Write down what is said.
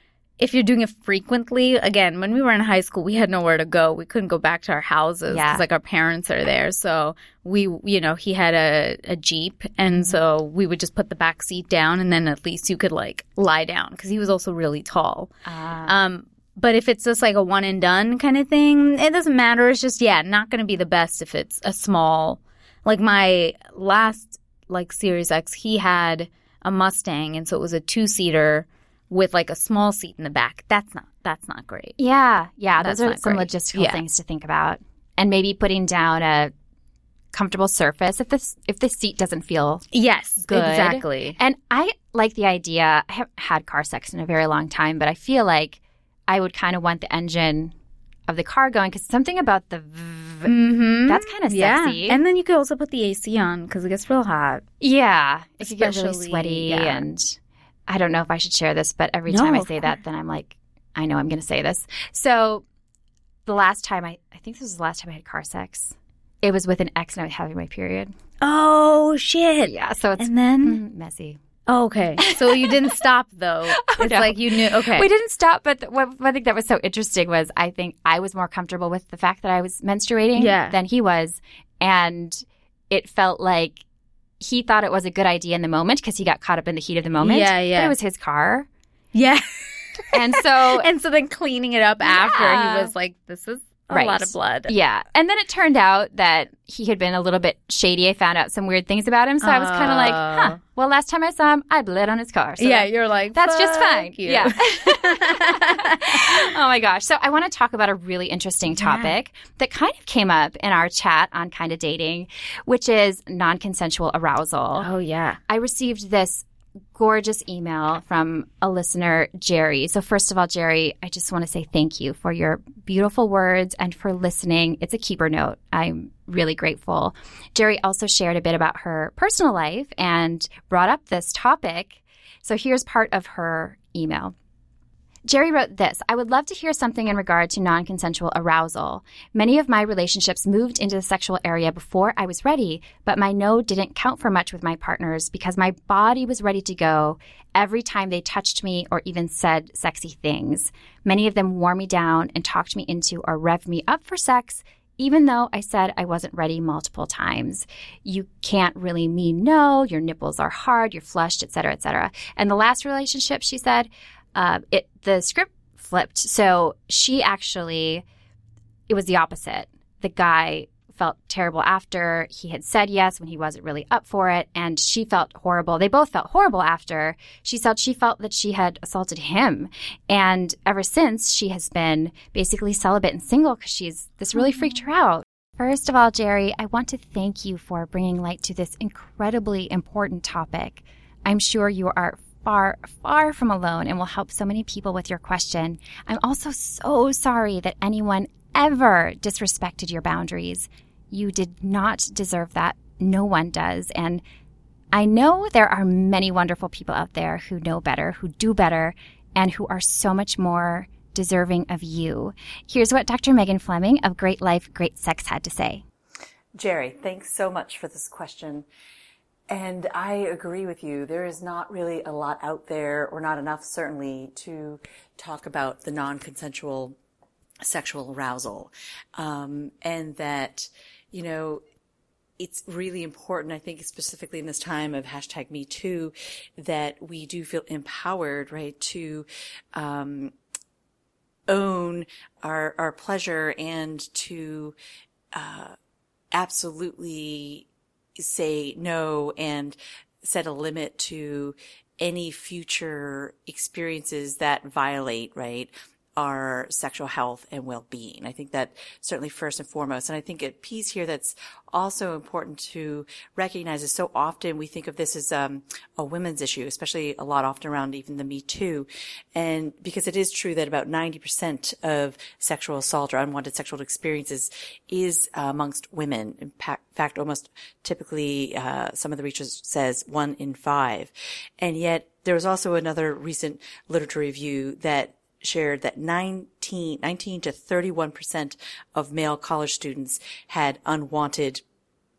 if you're doing it frequently, again, when we were in high school, we had nowhere to go. We couldn't go back to our houses Yeah. because like our parents are there. So we, you know, he had a, a Jeep and so we would just put the back seat down and then at least you could like lie down because he was also really tall. Ah. Um, but if it's just like a one and done kind of thing, it doesn't matter. It's just yeah, not going to be the best if it's a small. Like my last like Series X, he had a Mustang, and so it was a two seater with like a small seat in the back. That's not that's not great. Yeah, yeah, That's those are some great. logistical Yeah. things to think about, and maybe putting down a comfortable surface if this if the seat doesn't feel. Yes, Good. exactly. And I like the idea. I haven't had car sex in a very long time, but I feel like I would kind of want the engine of the car going because something about the v- Mm-hmm. that's kind of yeah, sexy. and then you could also put the AC on because it gets real hot. yeah, if you get really Especially- sweaty yeah. and I don't know if I should share this, but every No, time I say that, then I'm like, I know I'm going to say this. So the last time I, I think this was the last time I had car sex. It was with an ex and I was having my period. Oh shit! Yeah, so it's And then mm, messy. oh, okay, so you didn't stop though. it's Oh, no. like you knew. Okay, We didn't stop, but th- what one thing that was so interesting was I think I was more comfortable with the fact that I was menstruating Yeah. than he was, and it felt like he thought it was a good idea in the moment because he got caught up in the heat of the moment. Yeah, yeah. But it was his car, yeah. and so and so then cleaning it up after, Yeah. he was like, "This is a Right. lot of blood." yeah. And then it turned out that he had been a little bit shady. I found out some weird things about him, so I was kind of like, huh. Well, last time I saw him, I bled on his car. So yeah, you're like, That's just fine. you." Yeah. oh my gosh. So I want to talk about a really interesting topic that kind of came up in our chat on Kinda Dating, which is non consensual arousal. oh yeah. I received this gorgeous email from a listener, Jerry. So, first of all, Jerry, I just want to say thank you for your beautiful words and for listening. It's a keeper note. I'm really grateful. Jerry also shared a bit about her personal life and brought up this topic. So, here's part of her email. Jerry wrote this I would love to hear something in regard to non consensual arousal. Many of my relationships moved into the sexual area before I was ready, but my no didn't count for much with my partners because my body was ready to go every time they touched me or even said sexy things. Many of them wore me down and talked me into or revved me up for sex. Even though I said I wasn't ready multiple times, you can't really mean no. Your nipples are hard, you're flushed, etc., etc. And the last relationship, she said, uh, it the script flipped. So she actually, it was the opposite. The guy felt terrible after he had said yes when he wasn't really up for it, and she felt horrible. They both felt horrible after. She felt she felt that she had assaulted him, and ever since she has been basically celibate and single because she's this really freaked her out. First of all, Jerry, I want to thank you for bringing light to this incredibly important topic. I'm sure you are far, far from alone and will help so many people with your question. I'm also so sorry that anyone ever disrespected your boundaries. You did not deserve that. No one does. And I know there are many wonderful people out there who know better, who do better, and who are so much more deserving of you. Here's what Dr. Megan Fleming of Great Life, Great Sex had to say. Jerry, thanks so much for this question. And I agree with you. There is not really a lot out there, or not enough certainly, to talk about the non-consensual sexual arousal. Um, and that, you know, it's really important, I think, specifically in this time of hashtag Me Too, that we do feel empowered, right, to um, own our our pleasure and to uh, absolutely say no and set a limit to any future experiences that violate, right, our sexual health and well-being. I think that certainly first and foremost. And I think a piece here that's also important to recognize is so often we think of this as um, a women's issue, especially a lot often around even the Me Too. And because it is true that about 90% of sexual assault or unwanted sexual experiences is uh, amongst women. In fact, almost typically, uh, some of the research says one in five. And yet there was also another recent literature review that shared that 19, 19 to 31% of male college students had unwanted